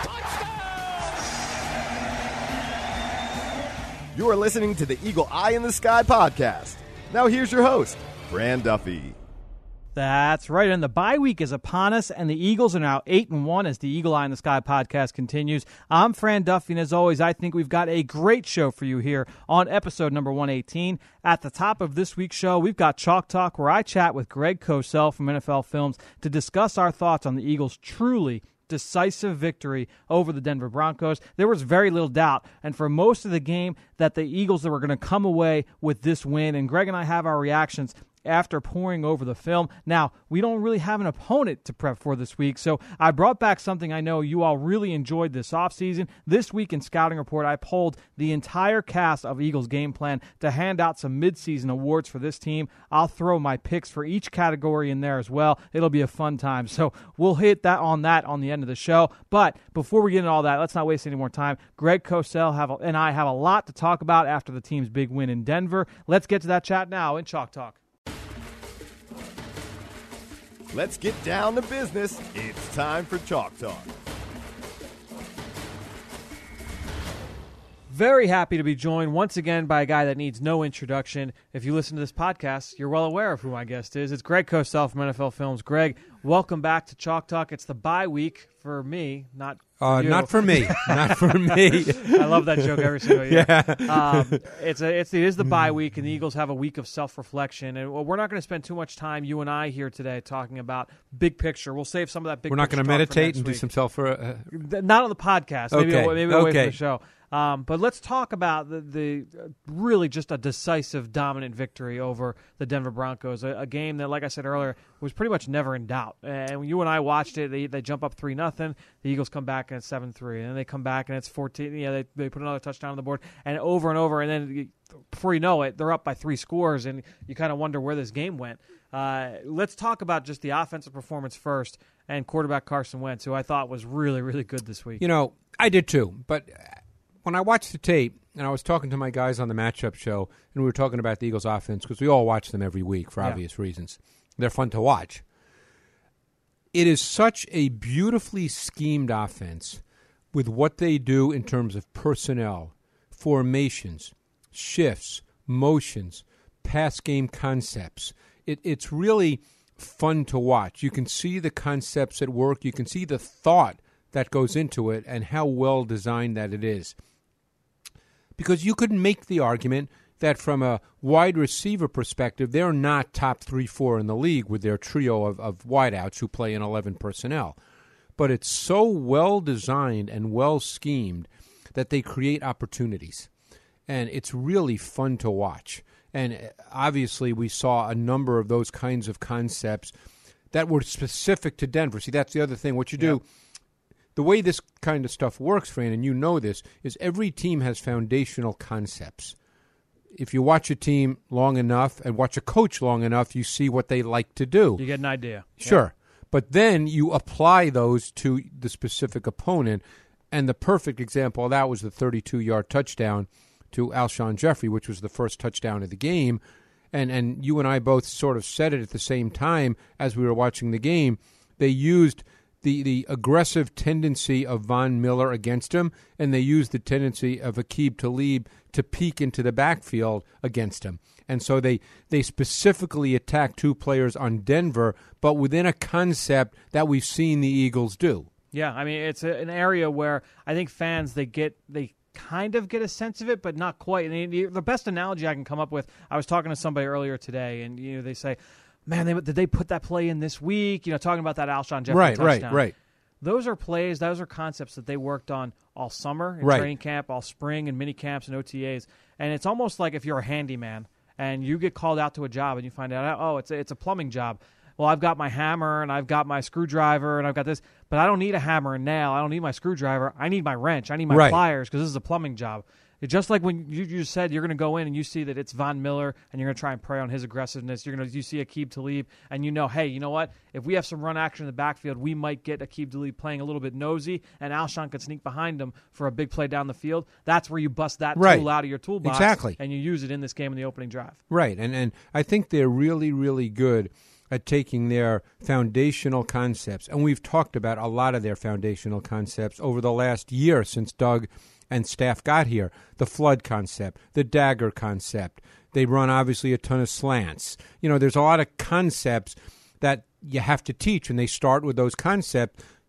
You are listening to the Eagle Eye in the Sky podcast. Now here's your host, Fran Duffy. That's right. And the bye week is upon us, and the Eagles are now eight and one as the Eagle Eye in the Sky podcast continues. I'm Fran Duffy, and as always, I think we've got a great show for you here on episode number 118. At the top of this week's show, we've got Chalk Talk, where I chat with Greg Cosell from NFL Films to discuss our thoughts on the Eagles' truly decisive victory over the Denver Broncos. There was very little doubt, and for most of the game, that the Eagles were going to come away with this win. And Greg and I have our reactions after pouring over the film. Now, we don't really have an opponent to prep for this week, so I brought back something I know you all really enjoyed this offseason. This week in Scouting Report, I polled the entire cast of Eagles game plan to hand out some midseason awards for this team. I'll throw my picks for each category in there as well. It'll be a fun time. So we'll hit that on that on the end of the show. But before we get into all that, let's not waste any more time. Greg Cosell have a, and I have a lot to talk about after the team's big win in Denver. Let's get to that chat now in Chalk Talk. Let's get down to business. It's time for Chalk Talk. Very happy to be joined once again by a guy that needs no introduction. If you listen to this podcast, you're well aware of who my guest is. It's Greg Cosell from NFL Films. Greg, welcome back to Chalk Talk. It's the bye week for me, not Uh, not for me. not for me. I love that joke every single year. Yeah. Um, it's a, it's it is the bye week, and the Eagles have a week of self reflection. And we're not going to spend too much time, you and I, here today talking about big picture. We'll save some of that big. We're not going to meditate and do some self. Uh, Not on the podcast. Maybe Okay, maybe away from okay. the show. Um, but let's talk about the, the uh, really just a decisive, dominant victory over the Denver Broncos. A, a game that, like I said earlier, was pretty much never in doubt. And you and I watched it, they, they jump up three nothing. The Eagles come back and it's seven three, and then they come back and it's fourteen. Yeah, they they put another touchdown on the board, and over and over, and then before you know it, they're up by three scores, and you kind of wonder where this game went. Uh, let's talk about just the offensive performance first, and quarterback Carson Wentz, who I thought was really, really good this week. you know, I did too. But when I watched the tape and I was talking to my guys on the matchup show, and we were talking about the Eagles' offense because we all watch them every week for Yeah. obvious reasons. They're fun to watch. It is such a beautifully schemed offense with what they do in terms of personnel, formations, shifts, motions, pass game concepts. It, it's really fun to watch. You can see the concepts at work, you can see the thought that goes into it, and how well designed that it is. Because you could make the argument that from a wide receiver perspective, they're not top three, four in the league with their trio of, of wideouts who play in 11 personnel. But it's so well designed and well schemed that they create opportunities. And it's really fun to watch. And uh, obviously, we saw a number of those kinds of concepts that were specific to Denver. See, that's the other thing. What you do, the way this kind of stuff works, Fran, and you know this, is every team has foundational concepts. If you watch a team long enough and watch a coach long enough, you see what they like to do. You get an idea. Sure. But then you apply those to the specific opponent. And the perfect example of that was the 32 yard touchdown to Alshon Jeffery, which was the first touchdown of the game. And, and you and I both sort of said it at the same time as we were watching the game. They used the, the aggressive tendency of Von Miller against him, and they used the tendency of Aqib Talib to peek into the backfield against him. And so they, they specifically attacked two players on Denver, but within a concept that we've seen the Eagles do. Yeah, I mean it's a, an area where I think fans they get they kind of get a sense of it, but not quite. And the, the best analogy I can come up with, I was talking to somebody earlier today, and you know they say, "Man, they, did they put that play in this week?" You know, talking about that Alshon Jeffery Right, right, touchdown. right. Those are plays, those are concepts that they worked on all summer in Right. training camp, all spring and mini camps and OTAs. And it's almost like if you're a handyman and you get called out to a job and you find out, oh, it's a, it's a plumbing job. Well, I've got my hammer and I've got my screwdriver and I've got this, but I don't need a hammer and nail. I don't need my screwdriver. I need my wrench. I need my Right. pliers because this is a plumbing job. Just like when you, you said you're going to go in and you see that it's Von Miller and you're going to try and prey on his aggressiveness. You're going to you see Aqib Talib and you know, hey, you know what? If we have some run action in the backfield, we might get Aqib Talib playing a little bit nosy, and Alshon could sneak behind him for a big play down the field. That's where you bust that Right. tool out of your toolbox, Exactly. and you use it in this game in the opening drive. Right, and and I think they're really really good at taking their foundational concepts, and we've talked about a lot of their foundational concepts over the last year since Doug and staff got here. The flood concept, the dagger concept. They run obviously a ton of slants. You know, there's a lot of concepts that you have to teach, and they start with those concept